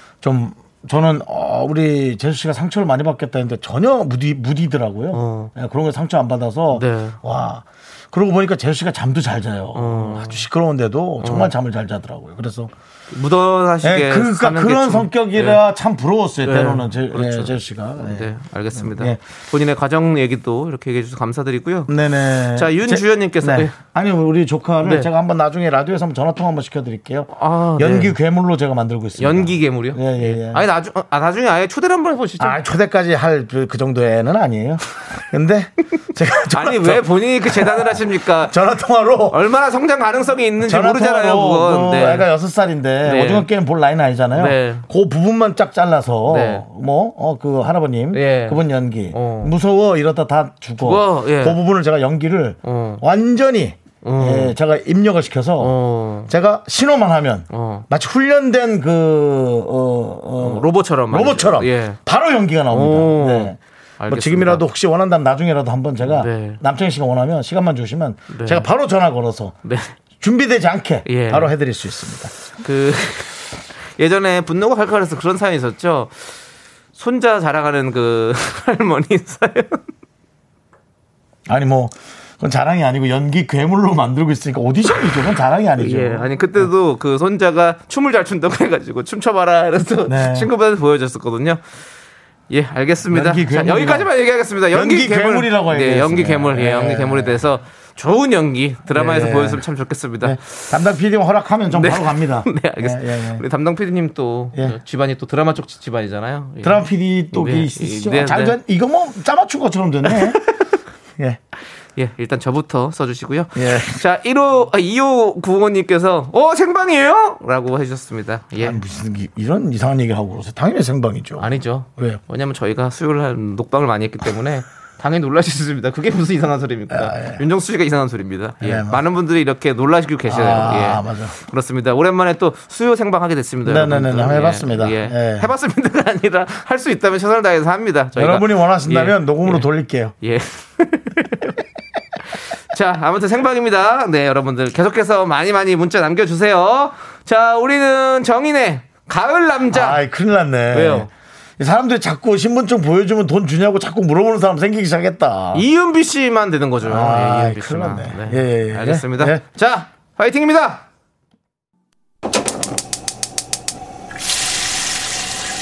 좀 저는 어, 우리 제수 씨가 상처를 많이 받겠다 했는데 전혀 무디 무디더라고요. 어. 예, 그런 걸 상처 안 받아서 네. 와. 그러고 보니까 제수 씨가 잠도 잘 자요. 어. 아주 시끄러운데도 정말 잠을 잘 자더라고요. 그래서 무던하시게. 예, 그러니까 사는 게 그런 좀- 성격이라 참 부러웠어요. 네. 때로는 제, 그렇죠. 예, 제수 씨가. 네. 예. 네, 알겠습니다. 네. 본인의 가정 얘기도 이렇게 얘기해 주셔서 감사드리고요. 네네. 자, 윤주현님께서- 제- 네. 아니 우리 조카를 네. 제가 한번 나중에 라디오에서 한번 전화 통화 한번 시켜드릴게요. 아, 연기 네. 괴물로 제가 만들고 있습니다. 연기 괴물이요? 예, 예, 예. 아니 나중 아, 나중에 아예 초대를 한번 해보시죠. 아 초대까지 할 그 정도에는 아니에요. 근데 제가 전화, 아니 왜 본인이 그 재단을 하십니까? 전화 통화로 얼마나 성장 가능성이 있는지 전화 모르잖아요. 통화로 그건. 그 네. 애가 여섯 살인데 네. 오징어 게임 볼 라인 아니잖아요. 네. 그 부분만 쫙 잘라서 네. 뭐어그 할아버님 예. 그분 연기 어. 무서워 이러다 다 죽어. 죽어, 예. 그 부분을 제가 연기를 어. 완전히 어. 예, 제가 입력을 시켜서 어. 제가 신호만 하면 어. 마치 훈련된 그 어, 어, 로봇처럼 말이죠. 로봇처럼 예. 바로 연기가 오. 나옵니다. 네. 뭐 알겠습니다. 지금이라도 혹시 원한다면 나중에라도 한번 제가 네. 남창희 씨가 원하면 시간만 주시면 네. 제가 바로 전화 걸어서 네. 준비되지 않게 예. 바로 해드릴 수 있습니다. 그 예전에 분노가 칼칼해서 그런 사연이 있었죠. 손자 자랑하는 그 할머니 사연. 아니 뭐 그건 자랑이 아니고 연기 괴물로 만들고 있으니까 오디션이죠. 그건 자랑이 아니죠. 네. 예, 아니 그때도 그 손자가 춤을 잘 춘다고 해가지고 춤춰봐라 이래서 네. 친구들한테 보여줬었거든요. 예, 알겠습니다. 연기 자, 괴물이라- 여기까지만 얘기하겠습니다. 연기, 연기 괴물. 괴물이라고 네, 연기 얘기했습니다. 괴물. 예, 예. 연기 괴물에 대해서 좋은 연기 드라마에서 네. 보여줬으면 참 좋겠습니다. 네. 담당 PD님 허락하면 전 네. 바로 갑니다. 네, 알겠습니다. 예, 예, 예. 우리 담당 PD님 또 예. 집안이 또 드라마 쪽 집안이잖아요. 예. 드라마 PD 또 네, 네. 있으시죠? 네, 잘 네. 된, 이거 뭐 짜맞춘 것처럼 되네. 예. 예, 일단 저부터 써주시고요. 예. 자, 1호, 아, 2호 9호님께서, 어, 생방이에요? 라고 해주셨습니다. 예. 아니, 무슨 이- 이런 이상한 얘기를 하고 그러세요? 당연히 생방이죠. 아니죠. 왜요? 왜냐면 저희가 수요일 날 녹방을 많이 했기 때문에 당연히 놀라셨습니다. 그게 무슨 이상한 소리입니까? 윤정수 씨가 이상한 소리입니다. 예. 아, 예, 맞- 많은 분들이 이렇게 놀라시고 계셔요. 아, 예. 맞아. 그렇습니다. 오랜만에 또 수요 생방하게 됐습니다. 네, 네, 네, 네. 여러분들. 예. 해봤습니다. 예. 예. 해봤습니다가 아니라 할 수 있다면 최선을 다해서 합니다. 저희가. 여러분이 원하신다면 예. 녹음으로 예. 돌릴게요. 예. 자, 아무튼 생방입니다. 네, 여러분들 계속해서 많이 많이 문자 남겨주세요. 자, 우리는 정인의 가을 남자. 아, 큰일 났네. 왜요? 이 사람들이 자꾸 신분증 보여주면 돈 주냐고 자꾸 물어보는 사람 생기기 시작했다. 이은비 씨만 되는 거죠. 아, 예, 이은비 큰일 씨만. 났네. 네. 예, 예, 예. 알겠습니다. 예. 자, 화이팅입니다.